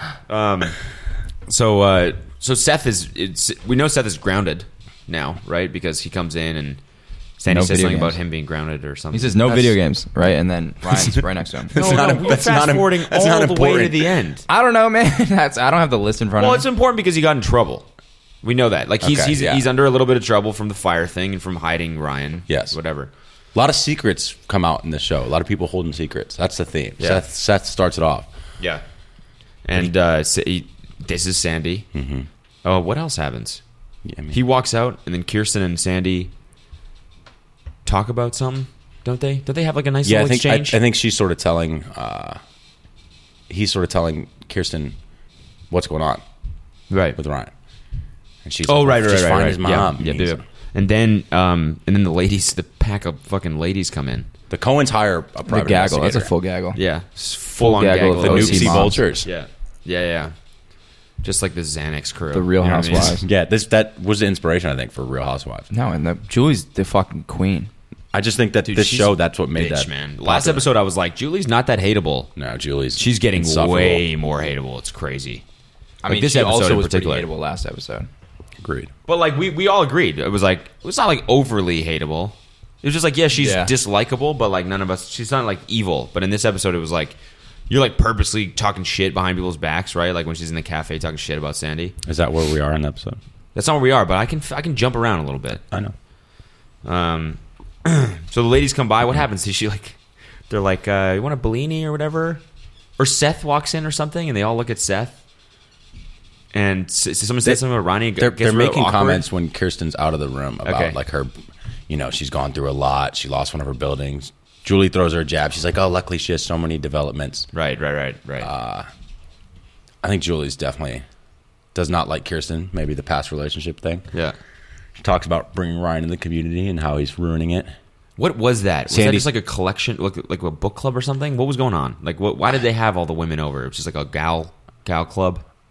um, so uh, so Seth is it's, we know Seth is grounded now, right? Because he comes in and Sandy No says video something about games. him being grounded or something. He says no That's- video games, right? And then Ryan's right next to him. No, That's not no, im- we were that's not im- fast forwarding that's all not the way to important. the end. I don't know, man. That's I don't have the list in front Well, of it's me. important because he got in trouble. We know that. Like he's Okay, he's yeah. he's under a little bit of trouble from the fire thing and from hiding Ryan. Yes. whatever. A lot of secrets come out in the show. A lot of people holding secrets. That's the theme. Yeah. Seth, Seth starts it off. Yeah. And uh, sa- he- this is Sandy. Mm-hmm. Oh, what else happens? Yeah, I mean, He walks out, and then Kirsten and Sandy talk about something, don't they? Don't they have like a nice yeah, I little think I, exchange? I think she's sort of telling uh, he's sort of telling Kirsten what's going on right. with Ryan, and she's Oh, like, right, right, just right, find right. his Yeah, mom. Yeah, And yeah, he's- yeah. And then, um, and then the ladies, the pack of fucking ladies come in. The Cohens hire a private the gaggle. That's a investigator. full gaggle. Yeah, full on gaggle gaggle. of the of OC Nupsy OCs. moms. Vultures. Yeah, yeah, yeah. Just like the Xanax crew, The Real You know what I mean? Housewives. Yeah, this that was the inspiration I think for Real Housewives. No, and the, Julie's the fucking queen. I just think that Dude, this she's show that's what made Bitch, that man. Last popular. episode, I was like, Julie's not that hateable. No, Julie's She's getting insufferable. way more hateable. It's crazy. I Like mean, this she episode also in was pretty particular. hateable last episode. agreed. But like we we all agreed, it was like it was not like overly hateable. It was just like yeah, she's Yeah. dislikable, but like none of us. She's not like evil. But in this episode, it was like you're like purposely talking shit behind people's backs, right? Like when she's in the cafe talking shit about Sandy. Is that where we are in the episode? That's not where we are, but I can I can jump around a little bit. I know. Um, so the ladies come by. What happens? Is she like? They're like, uh, you want a Bellini or whatever? Or Seth walks in or something, and they all look at Seth. and s- s- someone said They- something about Ronnie. They're, they're making comments. comments when Kirsten's out of the room about Okay. like her, you know, she's gone through a lot. She lost one of her buildings. Julie throws her a jab. She's like, "Oh, luckily she has so many developments." Right, right, right, right. Uh, I think Julie's definitely does not like Kirsten. Maybe the past relationship thing. yeah. She talks about bringing Ryan in the community and how he's ruining it. What was that? Was that Sandy- just like a collection, like, like a book club or something? What was going on? Like, what, why did they have all the women over? It was just like a gal gal club.